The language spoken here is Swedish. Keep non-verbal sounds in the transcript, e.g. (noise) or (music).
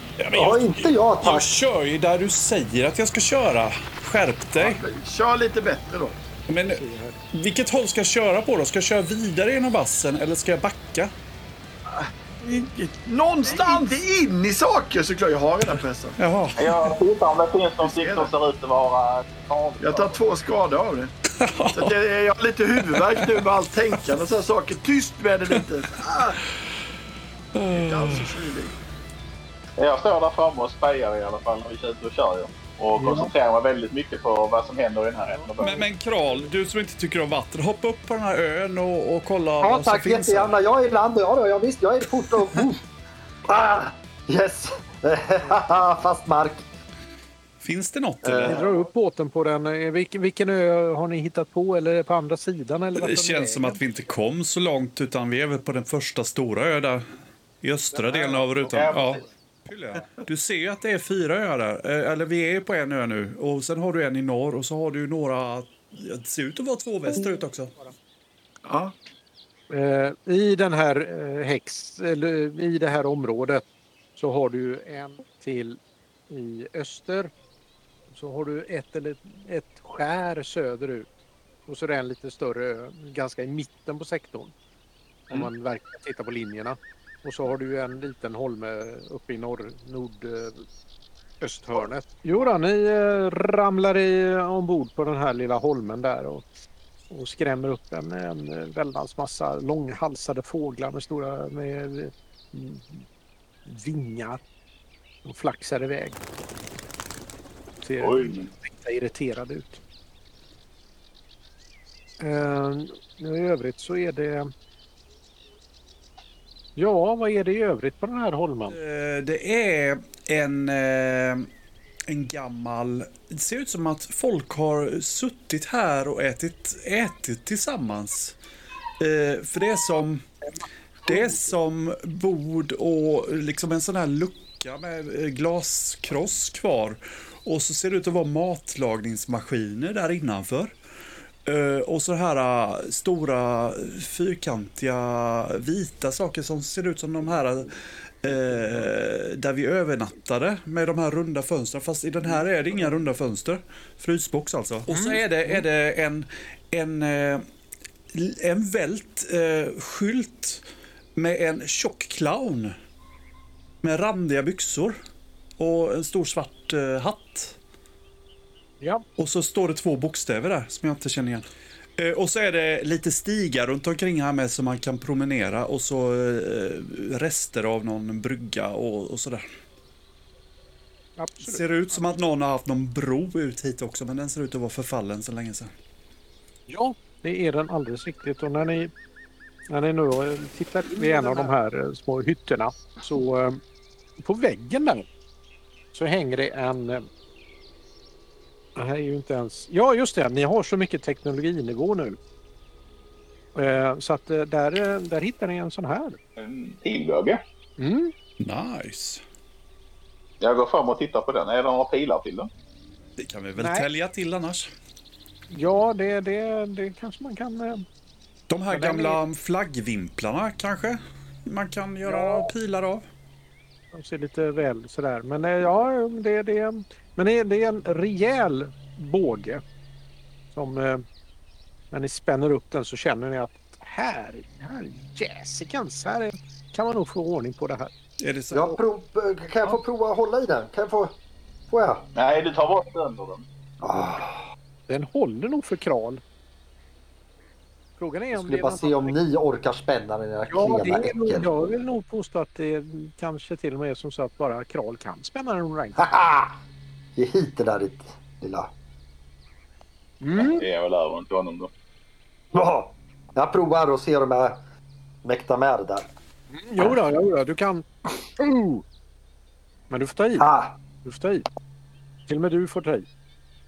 Ja, men Ja, jag, inte jag jag tack. kör ju där du säger att jag ska köra. Skärp dig. Kör lite bättre då. Men vilket håll ska jag köra på då? Ska jag köra vidare genom vassen eller ska jag backa? Någonstans! Inte in i saker såklart. Jag har redan pressen. Jaha. Jag tittar om det finns någonting som ser ut att vara farligt. Jag tar två skador (laughs) av det. Så att jag, jag har lite huvudvärk nu med allt tänkande och sådana saker. Tyst med det lite. Ah. Eh. Inte alls så kylig. Jag står där framme och spejar i alla fall när vi kör ut och kör. ju. Och koncentrerar mig väldigt mycket på vad som händer i den här änden. Mm. Men, men Kral, du som inte tycker om vatten, hoppa upp på den här ön och, och kolla Ja vad som tack finns här. jättegärna. Jag är i land. Ja, då, ja visst, jag är fort och... (laughs) ah, yes. (laughs) Fast mark. Finns det Eh, något eh, Ni eller? drar upp båten på den. Eh, Vilken, vilken ö har ni hittat på? Eller är det på andra sidan? Eller vart Det är känns som vägen? att vi inte kom så långt utan vi är väl på den första stora ö där. I östra delen av rutan. Ja, Ja. precis. Pille, Du ser ju att det är fyra öar där. Eh, Eller vi är på en ö nu. Och sen har du en i norr och så har du några Det ser ut att vara två västerut också. Ja. Eh, I den här eh, häx, eller i det här området så har du en till i öster. Så har du ett eller ett skär söderut och så är det en lite större ö ganska i mitten på sektorn. Om man verkligen tittar på linjerna. Och så har du en liten holme uppe i norr, nord, eh, östhörnet. Jo då, ni eh, ramlar i, ombord på den här lilla holmen där och, och skrämmer upp en, en eh, väldans massa långhalsade fåglar med stora med, eh, mm, vingar. De flaxar iväg. Ser Oj. äkta irriterad ut. Eh, nu I övrigt så är det... Ja, vad är det i övrigt på den här holmen? Eh, Det är en, eh, en gammal... Det ser ut som att folk har suttit här och ätit, ätit tillsammans. Eh, För det är som... Det är som bord och liksom en sån här lucka med eh, glaskross kvar. Och så ser det ut att vara matlagningsmaskiner där innanför. Eh, Och så här eh, stora fyrkantiga vita saker som ser ut som de här eh, där vi övernattade med de här runda fönstren. Fast i den här är det inga runda fönster. Frysbox alltså. Och så är det, är det en, en, eh, en vält eh, skylt med en tjock clown. Med randiga byxor. Och en stor svart eh, hatt. Ja, Och så står det två bokstäver där som jag inte känner igen. Eh, och så är det lite stigar runt omkring här med som man kan promenera och så eh, rester av någon brygga och, och sådär. absolut. Ser ut som att någon har haft någon bro ut hit också men den ser ut att vara förfallen så länge sedan. Ja, det är den alldeles riktigt. Och när ni, när ni nu eh, tittar vid en av de här eh, små hytterna så eh, på väggen där så hänger det en... eh, Det här är ju inte ens... Ja, just det. Ni har så mycket teknologinivå nu. Eh, Så att eh, där, eh, där hittar ni en sån här. En pilbåge. Mm. Nice! Jag går fram och tittar på den. Är det några pilar till den? Det kan vi väl Nej. tälja till annars. Ja, det, det, det kanske man kan... eh, De här Men den gamla flaggvimplarna kanske? Man kan göra Ja. pilar av. De ser lite väl sådär. Men eh, ja, det, det, men det, det är en rejäl båge. Som, eh, när ni spänner upp den så känner ni att här, här är jäsikens. Här är, kan man nog få ordning på det här. Är det så? Jag prov, kan jag få prova att hålla i den? Kan jag få? Får jag? Ah, Nej, du tar bort sönder den. Den håller nog för kral. Frågan är Jag om skulle bara se om ni orkar spänna den i era Ja, det klena är, nog- äckel. jag vill nog påstå att det kanske till och med är som så att bara kral kan spänna en rank. Haha! (laughs) Ge hit det där ditt lilla... Mm. Det är väl över till honom då. Jaha. Jag provar och ser om jag mäktar med det där. Jo då, jo då, du kan... Oh! Men du får ta i. Ah, Du får ta i. Till och med du får ta i.